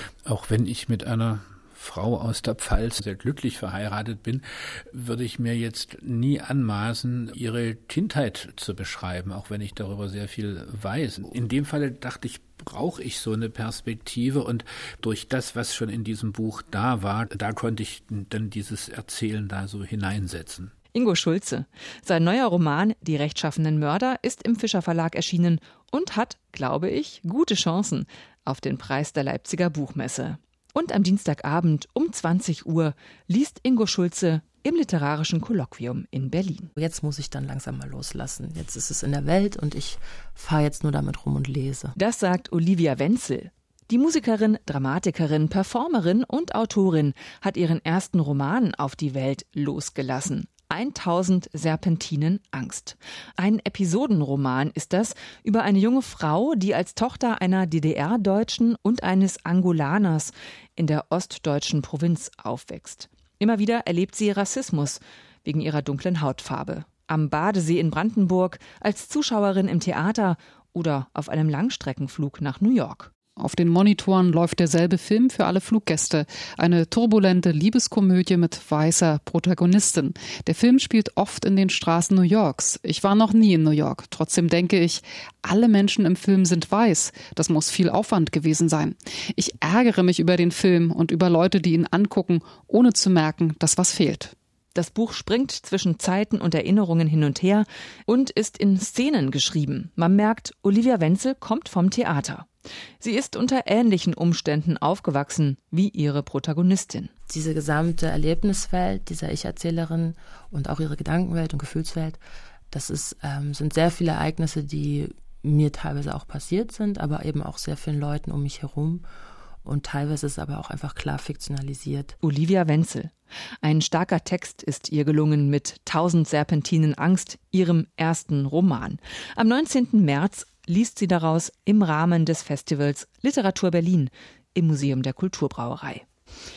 Auch wenn ich mit einer Frau aus der Pfalz sehr glücklich verheiratet bin, würde ich mir jetzt nie anmaßen, ihre Kindheit zu beschreiben, auch wenn ich darüber sehr viel weiß. In dem Falle dachte ich, brauche ich so eine Perspektive und durch das, was schon in diesem Buch da war, da konnte ich dann dieses Erzählen da so hineinsetzen. Ingo Schulze. Sein neuer Roman Die rechtschaffenen Mörder ist im Fischer Verlag erschienen und hat, glaube ich, gute Chancen auf den Preis der Leipziger Buchmesse. Und am Dienstagabend um 20 Uhr liest Ingo Schulze im Literarischen Kolloquium in Berlin. Jetzt muss ich dann langsam mal loslassen. Jetzt ist es in der Welt und ich fahre jetzt nur damit rum und lese. Das sagt Olivia Wenzel. Die Musikerin, Dramatikerin, Performerin und Autorin hat ihren ersten Roman auf die Welt losgelassen. 1000 Serpentinen Angst. Ein Episodenroman ist das über eine junge Frau, die als Tochter einer DDR-Deutschen und eines Angolaners in der ostdeutschen Provinz aufwächst. Immer wieder erlebt sie Rassismus wegen ihrer dunklen Hautfarbe. Am Badesee in Brandenburg, als Zuschauerin im Theater oder auf einem Langstreckenflug nach New York. Auf den Monitoren läuft derselbe Film für alle Fluggäste. Eine turbulente Liebeskomödie mit weißer Protagonistin. Der Film spielt oft in den Straßen New Yorks. Ich war noch nie in New York. Trotzdem denke ich, alle Menschen im Film sind weiß. Das muss viel Aufwand gewesen sein. Ich ärgere mich über den Film und über Leute, die ihn angucken, ohne zu merken, dass was fehlt. Das Buch springt zwischen Zeiten und Erinnerungen hin und her und ist in Szenen geschrieben. Man merkt, Olivia Wenzel kommt vom Theater. Sie ist unter ähnlichen Umständen aufgewachsen wie ihre Protagonistin. Diese gesamte Erlebniswelt dieser Ich-Erzählerin und auch ihre Gedankenwelt und Gefühlswelt, das ist, ähm, sind sehr viele Ereignisse, die mir teilweise auch passiert sind, aber eben auch sehr vielen Leuten um mich herum. Und teilweise ist es aber auch einfach klar fiktionalisiert. Olivia Wenzel. Ein starker Text ist ihr gelungen mit Tausend Serpentinen Angst, ihrem ersten Roman. Am 19. März liest sie daraus im Rahmen des Festivals Literatur Berlin im Museum der Kulturbrauerei.